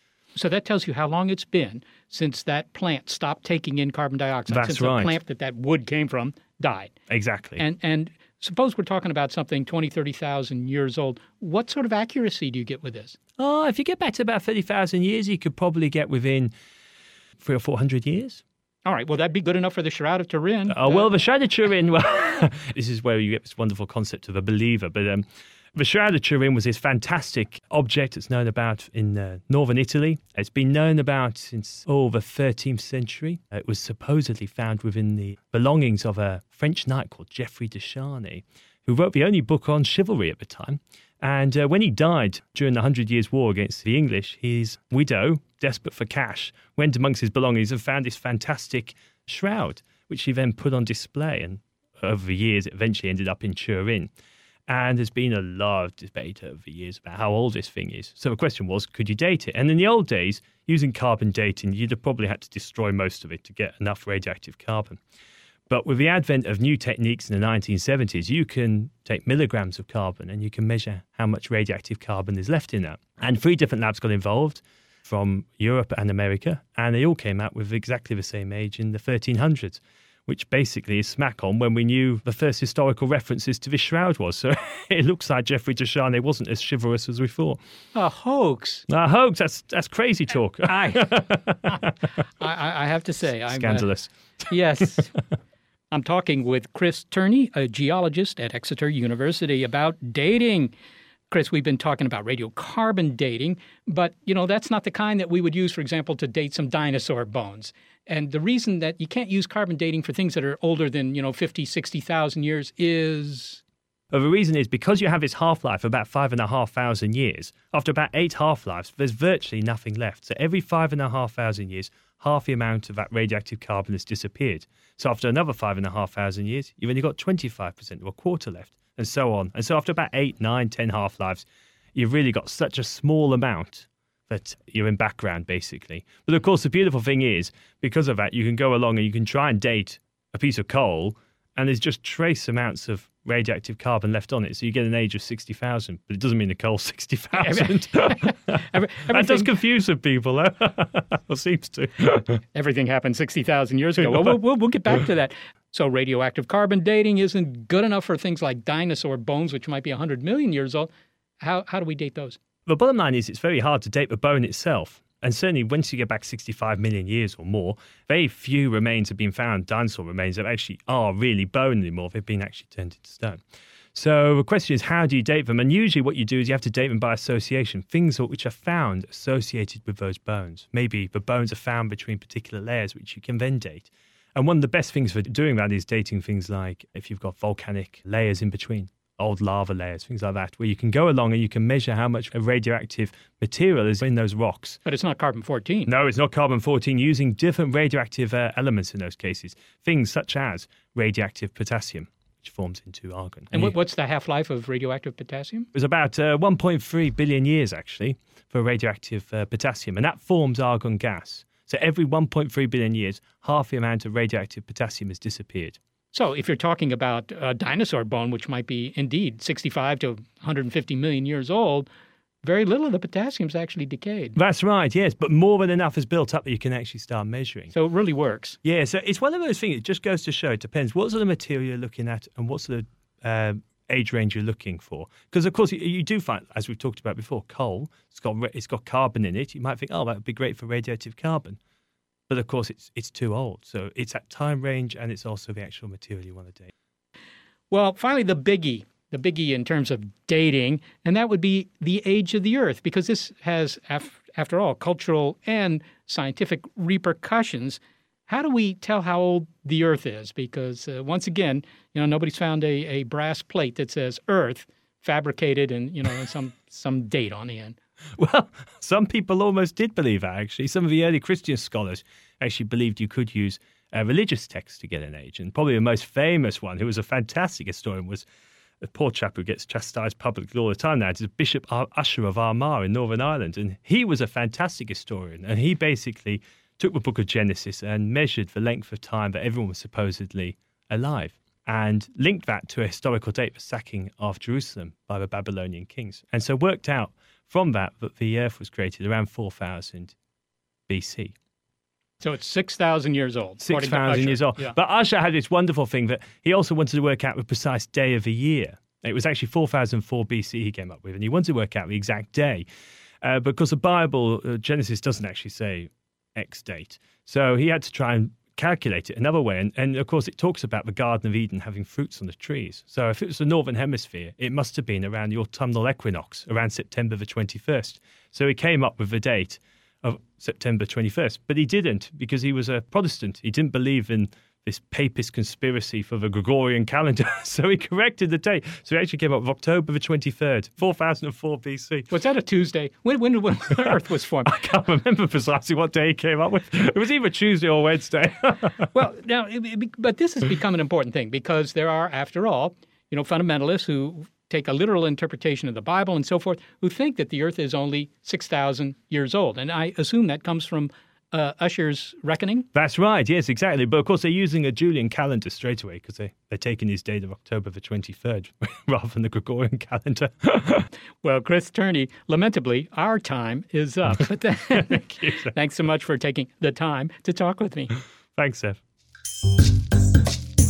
So that tells you how long it's been since that plant stopped taking in carbon dioxide. That's since right. the plant that that wood came from died. Exactly. And and suppose we're talking about something 20, 30,000 years old. What sort of accuracy do you get with this? Oh, if you get back to about 30,000 years, you could probably get within three or 400 years. All right, well, that'd be good enough for the Shroud of Turin. Oh, well, uh, the Shroud of Turin, well, this is where you get this wonderful concept of a believer. But um, the Shroud of Turin was this fantastic object that's known about in uh, northern Italy. It's been known about since oh, the 13th century. It was supposedly found within the belongings of a French knight called Geoffrey de Charny, who wrote the only book on chivalry at the time. And uh, when he died during the Hundred Years' War against the English, his widow, desperate for cash, went amongst his belongings and found this fantastic shroud, which she then put on display. And over the years, it eventually ended up in Turin. And there's been a lot of debate over the years about how old this thing is. So the question was, could you date it? And in the old days, using carbon dating, you'd have probably had to destroy most of it to get enough radioactive carbon. But with the advent of new techniques in the 1970s, you can take milligrams of carbon and you can measure how much radioactive carbon is left in that. And three different labs got involved from Europe and America, and they all came out with exactly the same age in the 1300s, which basically is smack on when we knew the first historical references to this shroud was. So it looks like Geoffrey de Charny wasn't as chivalrous as we thought. A hoax. A hoax, that's, that's crazy talk. I, I, I have to say, I'm, uh, Scandalous. yes. I'm talking with Chris Turney, a geologist at Exeter University, about dating. Chris, we've been talking about radiocarbon dating, but you know that's not the kind that we would use, for example, to date some dinosaur bones. And the reason that you can't use carbon dating for things that are older than you know 50, 60,000 years is Well, the reason is because you have this half life of about five and a half thousand years, after about eight half lives, there's virtually nothing left. So every five and a half thousand years, half the amount of that radioactive carbon has disappeared. So after another five and a half thousand years, you've only got 25% or a quarter left, and so on. And so after about eight, nine, ten half lives, you've really got such a small amount that you're in background basically. But of course, the beautiful thing is, because of that, you can go along and you can try and date a piece of coal, and there's just trace amounts of radioactive carbon left on it. So you get an age of 60,000, but it doesn't mean the coal's 60,000. that does confuse some people, or seems to. Everything happened 60,000 years ago. Well, well, we'll, we'll get back to that. So radioactive carbon dating isn't good enough for things like dinosaur bones, which might be 100 million years old. How, how do we date those? The bottom line is it's very hard to date the bone itself. And certainly, once you get back 65 million years or more, very few remains have been found, dinosaur remains, that actually are really bone anymore. They've been actually turned into stone. So the question is, how do you date them? And usually, what you do is you have to date them by association, things which are found associated with those bones. Maybe the bones are found between particular layers, which you can then date. And one of the best things for doing that is dating things like if you've got volcanic layers in between old lava layers, things like that, where you can go along and you can measure how much radioactive material is in those rocks. But it's not carbon 14. No, it's not carbon 14, using different radioactive uh, elements in those cases, things such as radioactive potassium. Which forms into argon. And, and what's the half life of radioactive potassium? It's about uh, 1.3 billion years, actually, for radioactive uh, potassium. And that forms argon gas. So every 1.3 billion years, half the amount of radioactive potassium has disappeared. So, if you're talking about a dinosaur bone, which might be indeed 65 to 150 million years old, very little of the potassium's actually decayed. That's right, yes, but more than enough has built up that you can actually start measuring. So it really works. Yeah, so it's one of those things. It just goes to show it depends what sort of material you're looking at and what sort of uh, age range you're looking for. Because of course you, you, do find, as we've talked about before, coal. It's got it's got carbon in it. You might think, oh, that would be great for radioactive carbon. But of course, it's it's too old. So it's at time range, and it's also the actual material you want to date. Well, finally, the biggie, the biggie in terms of dating, and that would be the age of the Earth, because this has, after all, cultural and scientific repercussions. How do we tell how old the Earth is? Because uh, once again, you know, nobody's found a, a brass plate that says Earth fabricated and you know some some date on the end. Well, some people almost did believe that, actually. Some of the early Christian scholars actually believed you could use a religious text to get an age. And probably the most famous one, who was a fantastic historian, was a poor chap who gets chastised publicly all the time now, is Bishop Ussher of Armagh in Northern Ireland. And he was a fantastic historian. And he basically took the book of Genesis and measured the length of time that everyone was supposedly alive and linked that to a historical date, for sacking of Jerusalem by the Babylonian kings. And so worked out from that that the earth was created around 4000 BC. So it's 6,000 years old. 6,000 years old. Yeah. But Ussher had this wonderful thing that he also wanted to work out the precise day of the year. It was actually 4004 BC he came up with, and he wanted to work out the exact day. Uh, because the Bible, uh, Genesis, doesn't actually say X date. So he had to try and calculate it another way. And, and of course, it talks about the Garden of Eden having fruits on the trees. So if it was the Northern Hemisphere, it must have been around the autumnal equinox, around September the 21st. So he came up with the date of September 21st. But he didn't because he was a Protestant. He didn't believe in this papist conspiracy for the Gregorian calendar. so he corrected the date. So he actually came up with October the 23rd, 4004 BC. Was that a Tuesday? When, when, when Earth was formed? I can't remember precisely what day he came up with. It was either Tuesday or Wednesday. well, now, but this has become an important thing because there are, after all, you know, fundamentalists who take a literal interpretation of the Bible and so forth, who think that the Earth is only 6,000 years old. And I assume that comes from uh, Ussher's reckoning? That's right, yes, exactly. But of course, they're using a Julian calendar straight away because they, they're taking his date of October the 23rd rather than the Gregorian calendar. well, Chris Turney, lamentably, our time is up. But then, Thank you, thanks so much for taking the time to talk with me. Thanks, Seth.